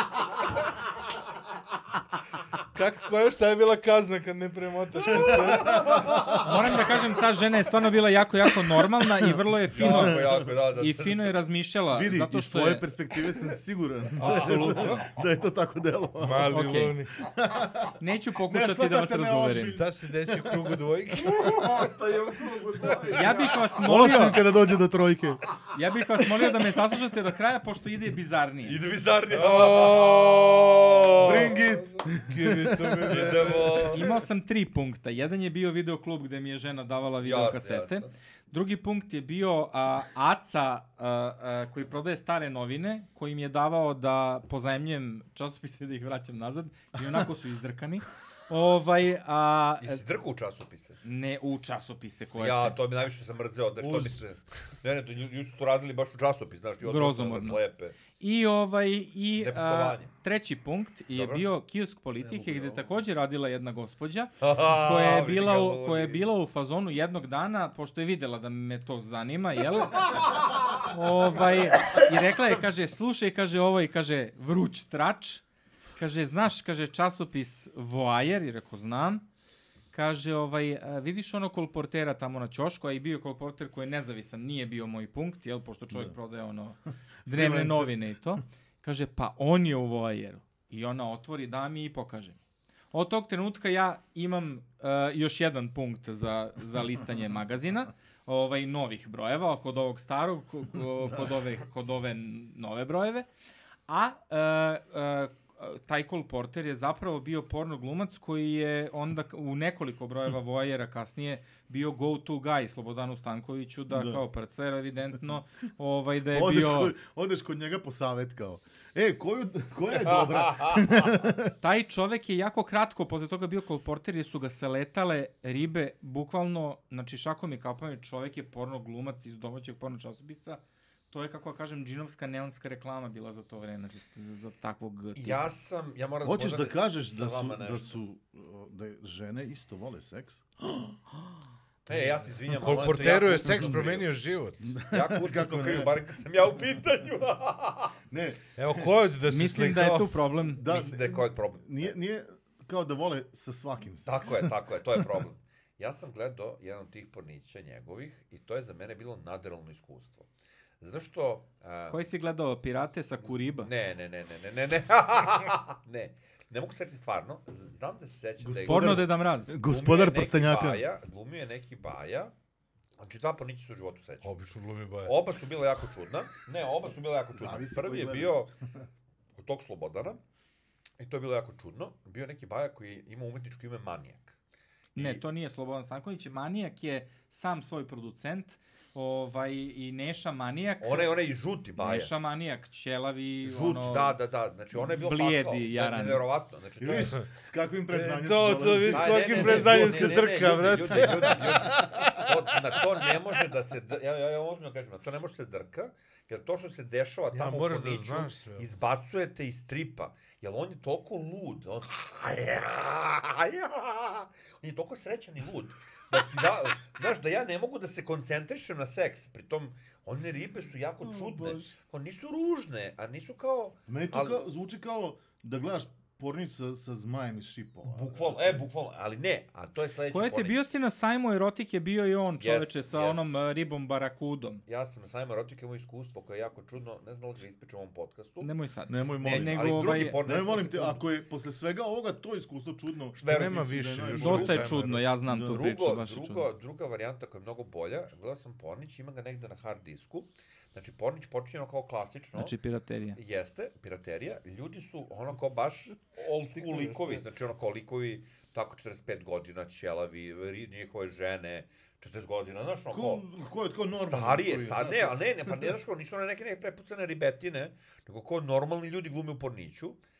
Kako, koja šta je bila kazna kad ne premotaš na sve? Moram da kažem, ta žena je stvarno bila jako, jako normalna i vrlo je fino, jako, jako, da, da. i fino je razmišljala. Vidi, zato iz što tvoje je, perspektive sam siguran da, da je to tako delo. Mali Okej. lovni. neću Ne, pokušati shvatate da vas me razuverim. ozbiljno. Šta se desi u krugu dvojke? Ostaje Pa u krugu dvoje. Ja bih vas molio, Osim kada dođe do trojke. ja bih vas molio da me saslušate do kraja, pošto ide bizarnije. Ide bizarnije. Oh, Bring it! give it to me. baby. Idemo. Imao sam tri punkta. Jedan je bio videoklub gde mi je žena davala videokasete. jasno. Drugi punkt je bio a, Aca a, a, koji prodaje stare novine, koji mi je davao da pozajemljem časopise i da ih vraćam nazad. I onako su izdrkani. Ovaj, a, Jesi drku u časopise? ne u časopise koje... Ja, to mi najviše sam mrzeo, da što Uz. mi se... Ne, ne, to ljudi ljudi su to radili baš u časopis, znaš, i odnosno da Grozomorno. slepe. I ovaj i a, Nepoštovanje. treći punkt je Dobro. bio kiosk politike gdje također radila jedna gospođa Aha, koja je vidi bila ga u, vodi. koja je bila u fazonu jednog dana pošto je videla da me to zanima jel ovaj i rekla je kaže slušaj kaže ovo i kaže vruć trač kaže znaš kaže časopis Voajer i rekao znam Kaže, ovaj, a, vidiš ono kolportera tamo na ćošku, a i bio je kolporter koji je nezavisan, nije bio moj punkt, jel, pošto čovjek prodaje ono dnevne Freelancer. novine i to. Kaže, pa on je u voajeru. I ona otvori, da mi i pokaže mi. Od tog trenutka ja imam uh, još jedan punkt za, za listanje magazina, ovaj, novih brojeva, kod ovog starog, ko- ko- kod ove, kod ove nove brojeve. A uh, uh, taj Cole Porter je zapravo bio porno glumac koji je onda k- u nekoliko brojeva Vojera kasnije bio go to guy Slobodanu Stankoviću da, Da. kao parcer evidentno ovaj da je Odeš bio kod, odeš kod njega po savjet kao. E, koju, koja je dobra? taj čovek je jako kratko posle toga bio kolporter jer su ga seletale ribe bukvalno znači šakom i kapom je čovek je porno glumac iz domaćeg porno časopisa to je kako ja kažem džinovska neonska reklama bila za to vreme za, za, za takvog tipa. Ja sam, ja moram... Hoćeš da možda kažeš sa da su, vama nešto. da su uh, da je- žene isto vole seks? E, ja se izvinjam, ali ono je to Kolporteru jako je seks usputno promenio život. kriju. Jako usputno ne? kriju, bar kad sam ja u pitanju. Ne, Evo, ko je da se mislim da slikao? je tu problem da, Mislim da je koji problem. nije, nije kao da vole sa svakim seks. Tako je, tako je, to je problem. Ja sam gledao jedan od tih pornića njegovih i to je za mene bilo nadrealno iskustvo. Zato što... a, koji si gledao pirate sa kuriba Ne, ne, ne, ne, ne, ne, ne. ne. Ne mogu se reći stvarno. Z- Znam da se sećam da je... porno deda mraz glumio je Gospodar neki prstenjaka. Baja, glumio je neki baja. Znači, dva pornića su u životu sećam. Obično glumi baje. Oba su bila jako čudna. Ne, oba su bila jako čudna. Zavisi Prvi koji je gleda. bio od tog Slobodana. I to je bilo jako čudno. Bio je neki baja koji je imao umetničko ime Manijak. ne to nije Slobodan Stanković manijak je sam svoj producent ovaj i Neša manijak Onaj, onaj žuti baja. Neša manijak ćelavi Žut, ono da, da, da. Znači, ona je bila Blijedi, pakao. Ne- jaran. Nevjerovatno. Znači, to Viš, je... s kakvim predznanjem E, to- su dolazi. to viš- Aj, S kakvim preznanjem se trka, brate? Ljudi, ljudi, ljudi, to, na to ne može da se, dr- ja, ja, ja ozbiljno kažem, na to ne može se drka, jer to što se dešava Ja, tamo u moraš da Porniću, znaš sve. izbacujete iz tripa, jer on je toliko lud, on, on je toliko srećan i lud, da ti da, znaš, da ja ne mogu da se koncentrišem na seks, pritom, one ribe su jako čudne, kao nisu ružne, a nisu kao, Meni to ali- kao, zvuči kao da gledaš pornić sa, sa zmajem iz šipova. bukvalno, e, bukvalno, ali ne, a to je sledeći Ko je ti Pornić. bio si na sajmu erotik je bio i on čoveče sa yes. onom eh, ribom barakudom. Ja sam sa Ajma Rotik imao iskustvo koje je jako čudno, ne znam da li ga ispričam u ovom podcastu. Nemoj sad. Nemoj molim. ne, Ne, nego ali drugi ovaj- porno. ne, molim te, ako je posle svega ovoga to iskustvo čudno, Šta je Nema mislim da je više. najbolje. još Dosta je Alzheimer. čudno, ja znam tu Drugo, priču, Drugo, baš je čudno. drugo, druga varijanta koja je mnogo bolja, gledao sam Pornić, ima ga negde na hard disku. Znači, Pornić počinje ono kao klasično. Znači piraterija. Jeste, piraterija. Ljudi su ono kao baš old school likovi. Znači, ono kao likovi tako 45 godina, ćelavi, ri- njihove žene, 40 godina, znaš ono Ko, kao... ko je tko normalno? Starije, starije, ne, ali ne, ne, pa ne znaš kao, nisu one neke, neke prepucane ribetine, nego kao normalni ljudi glume u porniću.